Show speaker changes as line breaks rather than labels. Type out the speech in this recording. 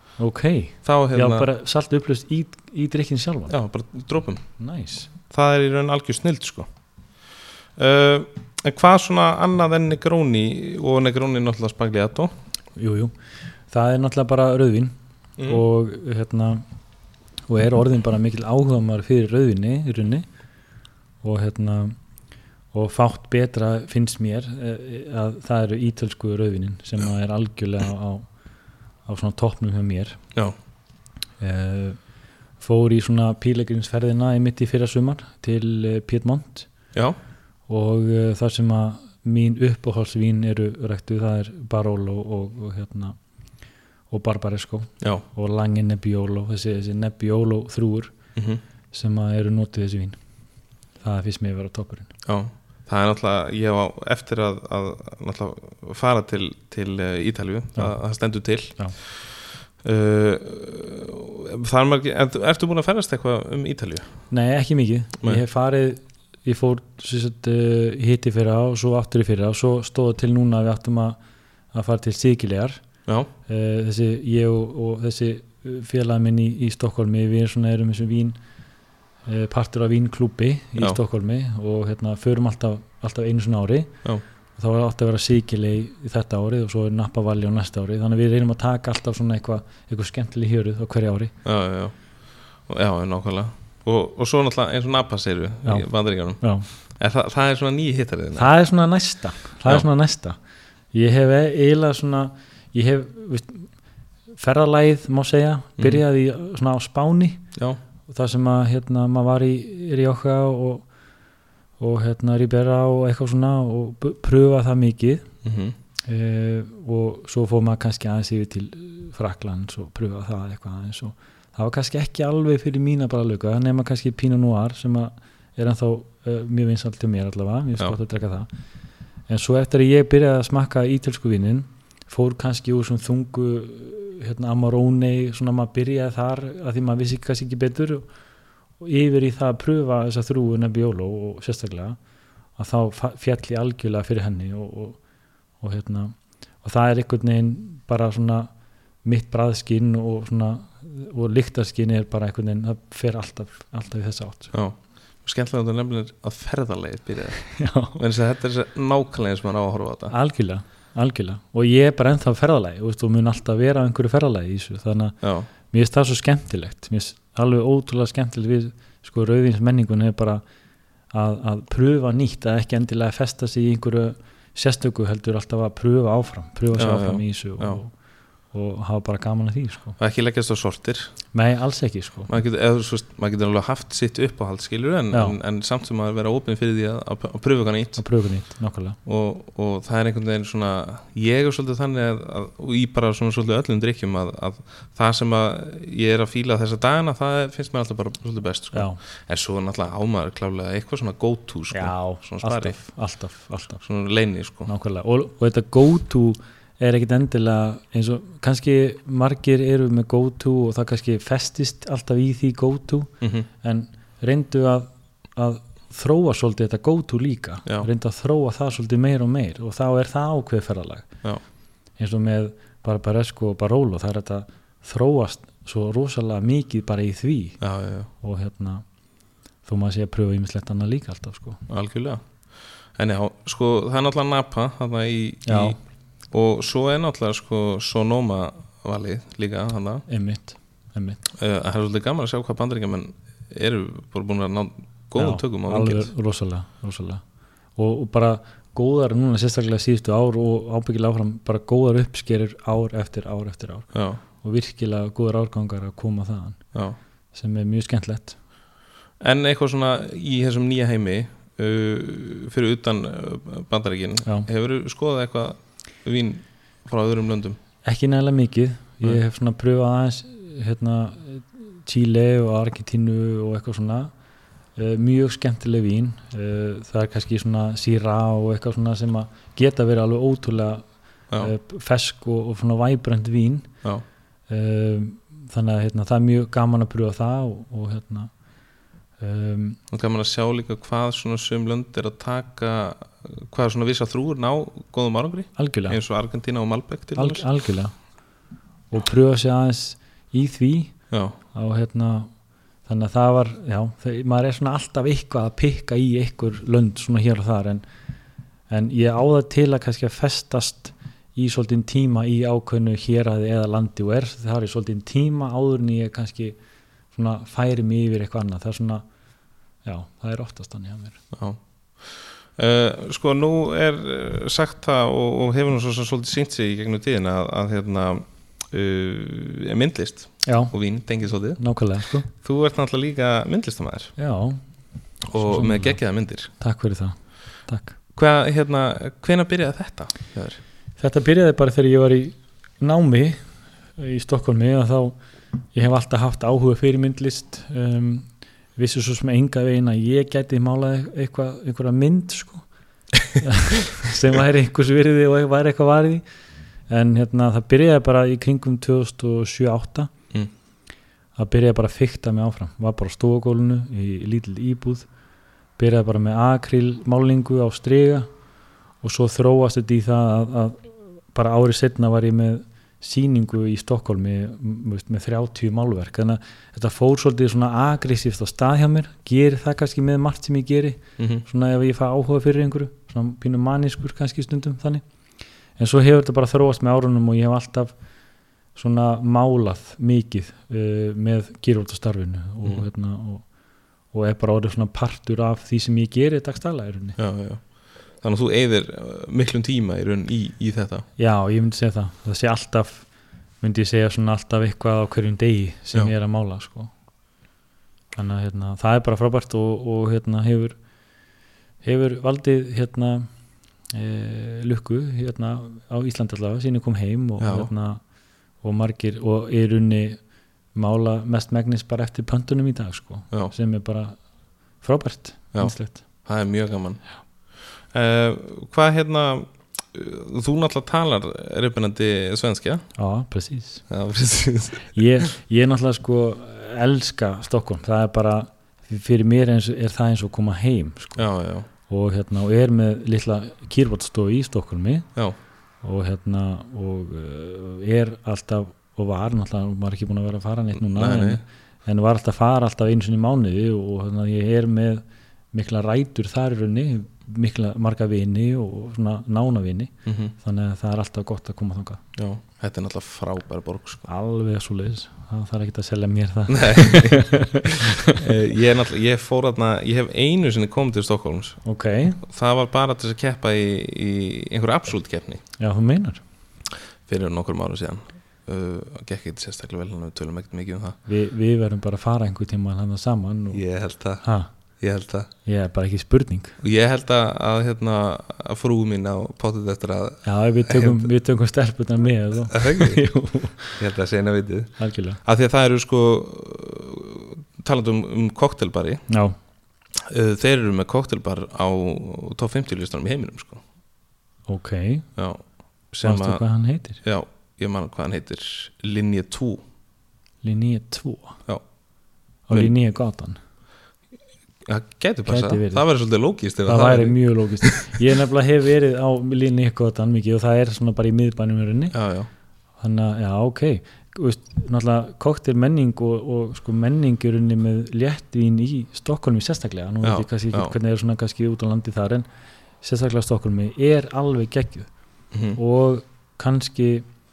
ok,
þá
já,
hérna, já, bara,
bara salt upplust í, í drikkin sjálfan
droppum
Nice.
það er í raun algjör snild sko. uh, en hvað svona annað en negróni og negróni náttúrulega spagliato
Jú, jú. Það er náttúrulega bara rauðvin
Mm.
og hérna og er orðin bara mikil áhugamar fyrir rauðvinni í runni og hérna og fátt betra finnst mér eh, að það eru ítölsku rauðvinin sem að er algjörlega á, á svona toppnum hjá mér
Já.
Eh, fór í svona pílegrinsferðina í mitt í fyrra sumar til eh, Piedmont
já,
og uh, það sem að mín uppáhalsvín eru ræktuð það er Barolo og, og hérna og Barbaresco
já
og Lange Nebbiolo þessi, þessi Nebbiolo þrúur
mm
sem að eru notið í þessi vín það finnst mér að vera toppurinn
já Það er náttúrulega, ég á eftir að, að náttúrulega fara til, til eh, Ítalíu,
Já.
það, það stendur til.
Já.
Uh, það er margir, er, ertu búin að ferast eitthvað um Ítalíu?
nei ekki mikið,
Nei.
ég hef farið ég fór sérst, uh, hitti fyrra og svo aftur í fyrra og svo stóða til núna að við áttum að, að fara til Sigilegar
Já,
Eh, þessi ég og, og þessi eh, félag minn í, í Stokkólmi við erum svona erum þessu vín eh, partur af vínklúbi í
Já.
Stokkólmi og hérna förum alltaf, alltaf einu svona ári
Já.
og þá er alltaf að vera síkileg í þetta árið og svo er nappavalli á næsta ári þannig að við reynum að taka alltaf svona eitthvað eitthvað skemmtileg hjöruð á hverju ári
já, já, já, Og- já, nákvæmlega. Og, og svo náttúrulega eins og Napa segir
Já.
við í bandaríkjanum.
Já.
Er, það, það er svona nýi hittariðina?
það er svona næsta það
Já.
er svona næsta ég hef e- eiginlega svona ég hef veist, ferðalæð má segja
Mhm.
byrjaði í- svona á Spáni
Já,
og það sem að hérna maður var í Rjóka og, og hérna Ribera og eitthvað svona og b- prufa það mikið
mm
eh, og svo fór maður kannski aðeins yfir til Fraklands og prufa það eitthvað aðeins og það var kannski ekki alveg fyrir mína bara lögga nema kannski Pinot Noir sem að er ennþá eh, mjög vinsalt til mér allavega, mjög
Já.
skott að drekka það en svo eftir að ég byrjaði að smakka ítölsku vinin fór kannski úr svona þungu hérna Amarone, svona maður byrjaði þar að því maður vissi kannski ekki betur og, og yfir í það að pröfa þessa þrúu Nebbiolo og sérstaklega að þá fa- féll ég algjörlega fyrir henni og, og, og hérna og það er einhvern veginn bara svona mitt bræðskinn og svona og lyktarskinn er bara einhvern veginn það fer alltaf, alltaf í þessa átt sko.
já. Skemmtilega að þú nefnir að ferðarlegið byrjaði.
Já,
Þannig að þetta er þessi nákvæmlega eins og maður á að horfa á þetta.
algjörlega, algjörlega og ég er bara ennþá ferðalagi veist, og mun alltaf vera á einhverju ferðalagi í þessu þannig að
Já,
mér finnst það svo skemmtilegt mér finnst alveg ótrúlega skemmtilegt við sko rauðins menningun er bara að, að pröfa nýtt að ekki endilega festa sig í einhverju sérstöku heldur alltaf að pröfa áfram pröfa sig
Já,
áfram
já,
í þessu
já.
og, og hafa bara gaman að því sko.
og ekki leggjast á sortir.
nei, alls ekki sko.
Maður getur, eða, svo, veist, maður getur alveg haft sitt uppáhald, skilur, en,
Já.
en, en samt sem maður vera opinn fyrir því að, að að pröfa eitthvað nýtt.
að pröfa nýtt, nákvæmlega
Og, og það er einhvern veginn svona, ég er svolítið þannig að, að og í bara svona svolítið öllum drikkjum að, að það sem að ég er að fíla þessa dagana, það finnst mér alltaf bara svolítið best, sko.
já,
En svo náttúrulega ámaður klálega eitthvað svona go-to, sko. Svona spari.
alltaf, alltaf, alltaf
Svona leini, sko.
nákvæmlega og, og þetta go-to er ekkit endilega eins og kannski margir eru með go-to og það kannski festist alltaf í því go-to
Mm -hmm.
en reyndu að, að þróa svolítið þetta go-to líka
Já.
reyndu að þróa það svolítið meir og meir og þá er það ákveð ferðalag
Já.
eins og með Barbaresco og Barolo það er þetta þróast svo rosalega mikið bara í því
já, já, já,
og hérna þó maður sé að pröfa ímislegt annað líka alltaf sko.
algjörlega en já, sko, það er náttúrulega Napa þarna í, í
Já.
og svo er náttúrulega sko Sonoma valið líka þarna
einmitt, einmitt
Eh, það er svolítið gaman að sjá hvað bandaríkjamenn eru bara búin að ná góðum
Já,
tökum á vingil
alveg rosalega, rosalega. Og, og bara góðar núna sérstaklega síðustu ár og ábyggilega áfram bara góðar uppskerir ár eftir ár eftir ár
já,
og virkilega góðar árgangar að koma þaðan
já.
sem er mjög skemmtlegt
en eitthvað svona í þessum nýja heimi uh, fyrir utan uh, bandaríkin
Já.
hefur þú skoðað eitthvað vín frá öðrum löndum
ekki nægilega mikið ég
Nei.
hef svona pröfað aðeins hérna, Chile og Argentínu og eitthvað svona Eh, mjög skemmtileg vín Eh, það er kannski svona síra og eitthvað svona sem að geta verið alveg ótrúlega
já,
eh, fersk og, og svona væbrönd vín
já,
um, þannig að hérna, það er mjög gaman að pröfa það og, og hérna um,
og kannan að sjá líka hvað svona sum lönd er að taka hvað svona vissa þrúur ná góðum árangri
algjörlega,
eins og Argentina og Malbec til
alg,
dæmis
algjörlega og pröfa sig aðeins í því
já,
og hérna þannig að það var, já, það, maður er svona alltaf eitthvað að pikka í einhver lönd svona hér og þar en, en ég á það til að kannski að festast í svolítinn tíma í ákveðnu héraði eða landi og er það er svolítinn tíma áður en ég kannski svona færi mig yfir eitthvað annað það er svona, já, það er oftast þannig að mér
já Uh, sko nú er eh, sagt það og, og hefur nú svo sem svolítið sínt sig í gegnum tíðina að, að hérna uh, myndlist
Já,
og vín tengið svolítið
nákvæmlega sko.
þú ert náttúrulega líka myndlistamæður
Já,
og
Svo
með
sannarlega.
geggjaða myndir
takk fyrir það takk.
Hvað, hérna, hvena byrjaði þetta? hjá þér?
Þetta byrjaði bara þegar ég var í námi í Stokkólmi og þá ég hef alltaf haft áhuga fyrir myndlist um, vissi svo sem enga vegin að ég gæti málað eitthvað, einhverja mynd sko sem væri einhvers virði og væri eitthvað varði en hérna það byrjaði bara í kringum 2007-2008
Mm.
það byrjaði bara að fykta mig áfram var bara á stofagólinu í lítil íbúð byrjaði bara með akrilmálingu á striga og svo þróast þetta í það að, að bara árið setna var ég með síningu í Stokkólmi m- veist, með 30 málverk þannig að þetta fór svolítið svona agressíft á stað hjá mér gerir það kannski með margt sem ég geri
Mhm.
svona ef ég fæ áhuga fyrir einhverju svona pínu maniskur kannski stundum þannig en svo hefur þetta bara þróast með árunum og ég hef alltaf svona málað mikið uh, með gyrjóttastarfinu og,
Mhm.
hérna, og, og er bara orðið svona partur af því sem ég geri dagstæla er henni
Já, já. Þannig að þú eyðir eh, miklum tíma í raun í, í þetta
Já, ég myndi segja það. Það sé alltaf, myndi ég segja svona alltaf eitthvað á hverjum degi sem
Já.
ég er að mála, sko. Þannig að hérna, það er bara frábært og, og hérna hefur, hefur valdið hérna e, lukku hérna á Íslandi allavega, síðan ég kom heim og
Já.
hérna og margir og er unni mála mest megnis bara eftir pöntunum í dag, sko.
Já.
Sem er bara frábært,
Já.
einslegt.
Það er mjög gaman uh, Hvað, hérna eh, þú náttúrulega talar reyfinandi svenskja
Já, precis.
Já, precis
ég, ég náttúrulega sko elska Stockholm, það er bara fyrir mér eins, er það eins og að koma heim sko.
Já, já,
og hérna og er með litla kýrvotstofu í Stockholmi
já,
og hérna og uh, er alltaf og var náttúrulega, maður er ekki búin að vera að fara neitt núna
Nei, nei.
En, en var alltaf að fara alltaf einu sinni í mánuði og hérna ég er með mikla rætur þar í raunni mikla marga vini og svona nána vini
mm
þannig að það er alltaf gott að koma þangað
já Þetta er náttúrulega frábær borg sko.
alveg svo leiðis, það þarf ekki að selja mér það
Nei Eh, Ég, er náttúrulega- ég fór þarna Ég hef einu sinni komið til Stokkólms
ok,
Það var bara til þess að keppa í, í einhverju absolutt keppni
já þú meinar
fyrir nokkrum árum síðan uh, gekk eitthvað sérstaklega vel en við tölum ekkert mikið um það
Vi, við verðum bara að fara einhver tíma hann saman og
ég held það,
ha,
ég held það
ég er bara ekki spurning
og ég held að, að, hérna, að frú mín á potið eftir að
já, við tökum, við tökum stelpurnar með og,
að það ekki?
jú,
ég held að segna vitið
algjörlega
af því að það eru sko talandum um koktelbari
já,
uh, þeir eru með koktelbar á top 50 listanum í heiminum sko
ok,
já, sem
sástu
að
hvað hann heitir
já, ég man hvað hann heitir Linje 2
Linnea 2
Já.
og Linnea Gatan
það getur
Gæti
passað,
verið.
það væri svolítið lókist ef
það væri
væri-
mjög lókist ég nefnilega hef verið á Linnea Gatan mikið og það er svona bara í miðbænum í rauninni
já, já,
þannig að, já, ok þú veist, náttúrulega koktir menning og, og sko menning er unni með léttvín í Stokkólmi sérstaklega, nú
Já,
veit ég kannski
já.
ekki hvernig er svona kannski út á landi þar en sérstaklega Stokkólmi er alveg geggju
Mhm.
og kannski